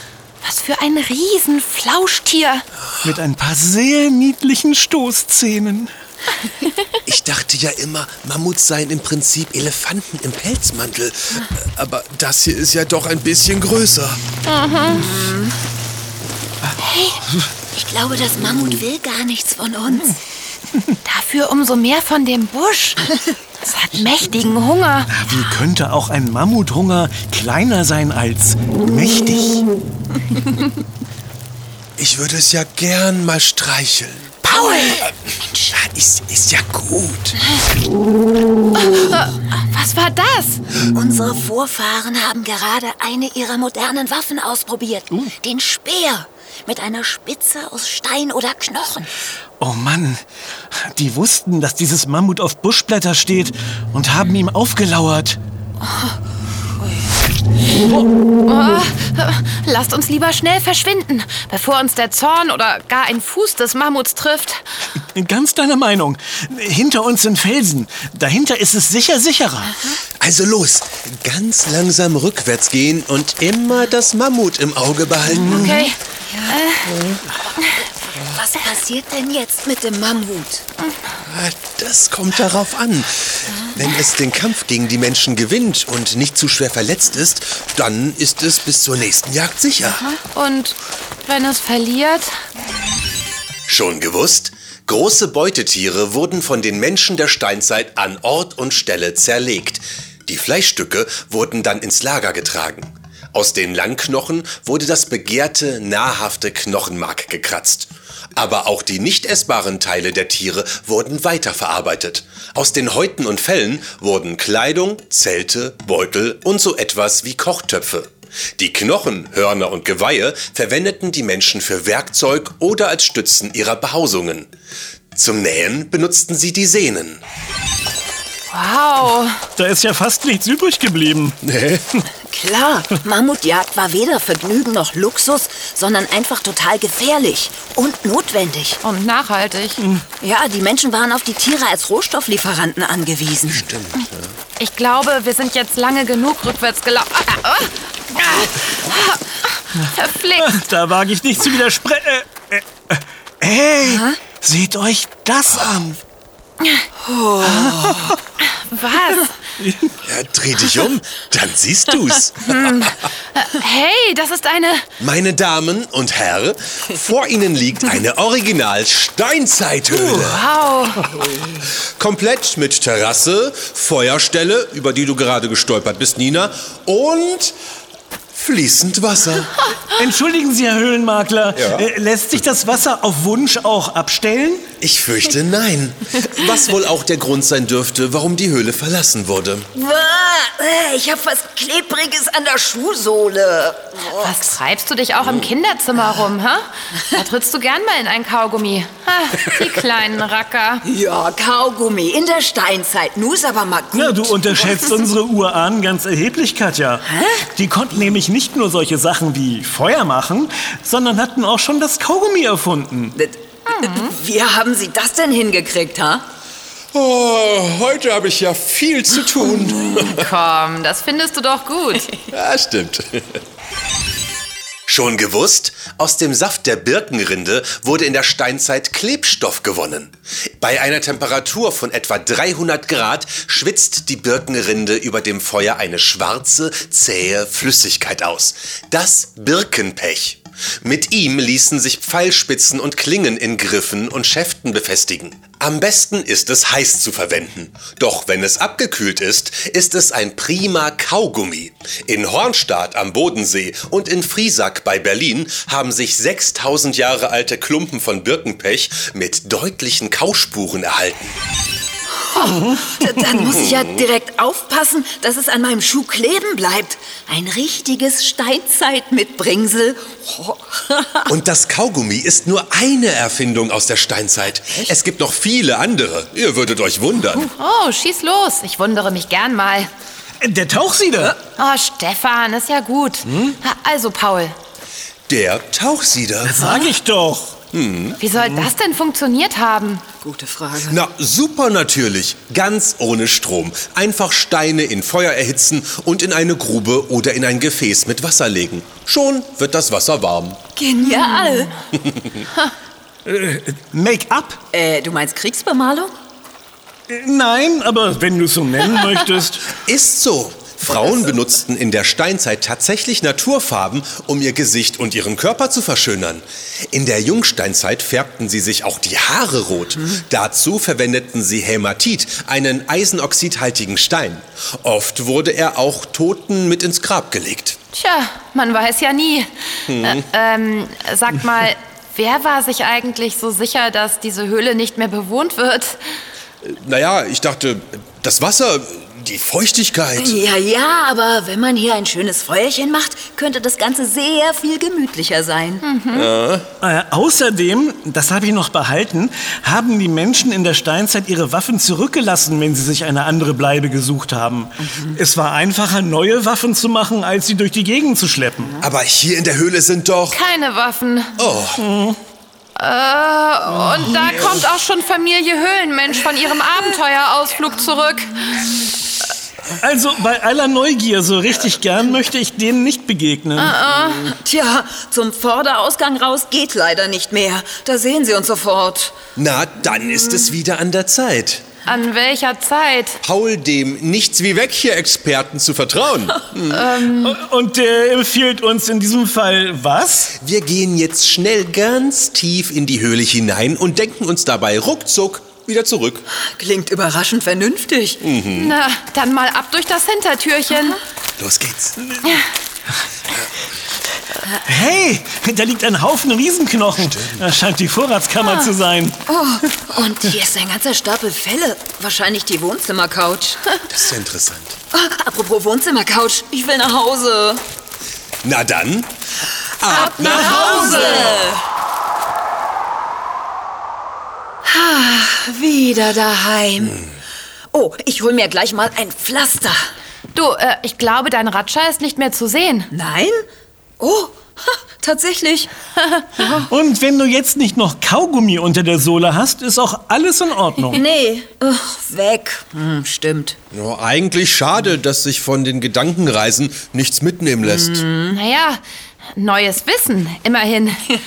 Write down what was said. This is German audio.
Was für ein Riesenflauschtier. Mit ein paar sehr niedlichen Stoßzähnen. Ich dachte ja immer, Mammuts seien im Prinzip Elefanten im Pelzmantel. Äh, Aber das hier ist ja doch ein bisschen größer. Ich glaube, das Mammut will gar nichts von uns. Dafür umso mehr von dem Busch. Es hat mächtigen Hunger. Wie könnte auch ein Mammuthunger kleiner sein als mächtig? Ich würde es ja gern mal streicheln. Äh, Paul! Ist, ist ja gut. Was war das? Unsere Vorfahren haben gerade eine ihrer modernen Waffen ausprobiert. Den Speer. Mit einer Spitze aus Stein oder Knochen. Oh Mann, die wussten, dass dieses Mammut auf Buschblätter steht und haben ihm aufgelauert. Oh, Lasst uns lieber schnell verschwinden, bevor uns der Zorn oder gar ein Fuß des Mammuts trifft. Ganz deiner Meinung. Hinter uns sind Felsen. Dahinter ist es sicher sicherer. Also los, ganz langsam rückwärts gehen und immer das Mammut im Auge behalten. Okay. Was passiert denn jetzt mit dem Mammut? Ah, Das kommt darauf an. Wenn es den Kampf gegen die Menschen gewinnt und nicht zu schwer verletzt ist, dann ist es bis zur nächsten Jagd sicher. Und wenn es verliert? Schon gewusst? Große Beutetiere wurden von den Menschen der Steinzeit an Ort und Stelle zerlegt. Die Fleischstücke wurden dann ins Lager getragen. Aus den Langknochen wurde das begehrte, nahrhafte Knochenmark gekratzt. Aber auch die nicht essbaren Teile der Tiere wurden weiterverarbeitet. Aus den Häuten und Fellen wurden Kleidung, Zelte, Beutel und so etwas wie Kochtöpfe. Die Knochen, Hörner und Geweihe verwendeten die Menschen für Werkzeug oder als Stützen ihrer Behausungen. Zum Nähen benutzten sie die Sehnen. Wow. Da ist ja fast nichts übrig geblieben. Klar, Mammutjagd war weder Vergnügen noch Luxus, sondern einfach total gefährlich und notwendig. Und nachhaltig. Ja, die Menschen waren auf die Tiere als Rohstofflieferanten angewiesen. Ich glaube, wir sind jetzt lange genug rückwärts gelaufen. Verflixt. Da wage ich nicht zu widersprechen. Äh, äh, äh, hey, seht euch das an. Was? Ja, dreh dich um, dann siehst du's. Hey, das ist eine... Meine Damen und Herren, vor Ihnen liegt eine Original-Steinzeithöhle. Wow. Komplett mit Terrasse, Feuerstelle, über die du gerade gestolpert bist, Nina, und fließend Wasser. Entschuldigen Sie, Herr Höhlenmakler, Ja. äh, lässt sich das Wasser auf Wunsch auch abstellen? Ich fürchte, nein. Was wohl auch der Grund sein dürfte, warum die Höhle verlassen wurde. Uah, äh, Ich habe was Klebriges an der Schuhsohle. Was treibst du dich auch im Kinderzimmer rum, hä? Da trittst du gern mal in ein Kaugummi. Ha, die kleinen Racker. Ja, Kaugummi in der Steinzeit. Nu's aber mal gut. Ja, du unterschätzt unsere Urahnen ganz erheblich, Katja. Die konnten nämlich nicht nur solche Sachen wie Feuer machen, sondern hatten auch schon das Kaugummi erfunden. Wie haben Sie das denn hingekriegt, ha? Oh, heute habe ich ja viel zu tun. Komm, das findest du doch gut. Ja, stimmt. Schon gewusst? Aus dem Saft der Birkenrinde wurde in der Steinzeit Klebstoff gewonnen. Bei einer Temperatur von etwa 300 Grad schwitzt die Birkenrinde über dem Feuer eine schwarze, zähe Flüssigkeit aus. Das Birkenpech. Mit ihm ließen sich Pfeilspitzen und Klingen in Griffen und Schäften befestigen. Am besten ist es heiß zu verwenden. Doch wenn es abgekühlt ist, ist es ein prima Kaugummi. In Hornstadt am Bodensee und in Friesack bei Berlin haben sich 6000 Jahre alte Klumpen von Birkenpech mit deutlichen Kauspuren erhalten. D- Dann muss ich ja direkt aufpassen, dass es an meinem Schuh kleben bleibt. Ein richtiges Steinzeit-Mitbringsel. Oh. Und das Kaugummi ist nur eine Erfindung aus der Steinzeit. Es gibt noch viele andere. Ihr würdet euch wundern. Oh, schieß los. Ich wundere mich gern mal. Äh, Der Tauchsieder. Oh, Stefan, ist ja gut. Ha, Also, Paul, Der Tauchsieder. Sag ich doch. wie soll das denn funktioniert haben? Gute Frage. Na, super natürlich. Ganz ohne Strom. Einfach Steine in Feuer erhitzen und in eine Grube oder in ein Gefäß mit Wasser legen. Schon wird das Wasser warm. Genial. Make-up? Äh, du meinst Kriegsbemalung? Äh, Nein, aber wenn du es so nennen möchtest. Ist so. Frauen benutzten in der Steinzeit tatsächlich Naturfarben, um ihr Gesicht und ihren Körper zu verschönern. In der Jungsteinzeit färbten sie sich auch die Haare rot. Dazu verwendeten sie Hämatit, einen eisenoxidhaltigen Stein. Oft wurde er auch Toten mit ins Grab gelegt. Tja, man weiß ja nie. Äh, ähm, sag mal, wer war sich eigentlich so sicher, dass diese Höhle nicht mehr bewohnt wird? Naja, ich dachte, das Wasser, die Feuchtigkeit. Ja, ja, aber wenn man hier ein schönes Feuerchen macht, könnte das Ganze sehr viel gemütlicher sein. Äh, außerdem, das habe ich noch behalten, haben die Menschen in der Steinzeit ihre Waffen zurückgelassen, wenn sie sich eine andere Bleibe gesucht haben. Es war einfacher, neue Waffen zu machen, als sie durch die Gegend zu schleppen. Aber hier in der Höhle sind doch. Keine Waffen. Oh, Äh, und da kommt auch schon Familie Höhlenmensch von ihrem Abenteuerausflug zurück. Also bei aller Neugier, so richtig gern möchte ich denen nicht begegnen. Tja, zum Vorderausgang raus geht leider nicht mehr. Da sehen Sie uns sofort. na, dann ist es wieder an der Zeit. An welcher Zeit? Paul dem nichts wie weg hier Experten zu vertrauen. Und der empfiehlt uns in diesem Fall was? Wir gehen jetzt schnell ganz tief in die Höhle hinein und denken uns dabei ruckzuck wieder zurück. Klingt überraschend vernünftig. Na, dann mal ab durch das Hintertürchen. Los geht's. Hey, da liegt ein Haufen Riesenknochen. Das scheint die Vorratskammer zu sein. Oh, und hier ist ein ganzer Stapel Fälle. Wahrscheinlich die Wohnzimmercouch. Das ist ja interessant. Ah, Apropos Wohnzimmercouch, ich will nach Hause. Na dann, ab Wieder daheim. Oh, ich hol mir gleich mal ein Pflaster. Du, äh, ich glaube, dein Ratscher ist nicht mehr zu sehen. Nein? Oh, ha, tatsächlich. Und wenn du jetzt nicht noch Kaugummi unter der Sohle hast, ist auch alles in Ordnung. Nee, Ugh, weg. Hm, stimmt. Oh, eigentlich schade, dass sich von den Gedankenreisen nichts mitnehmen lässt. Naja, Neues Wissen, immerhin.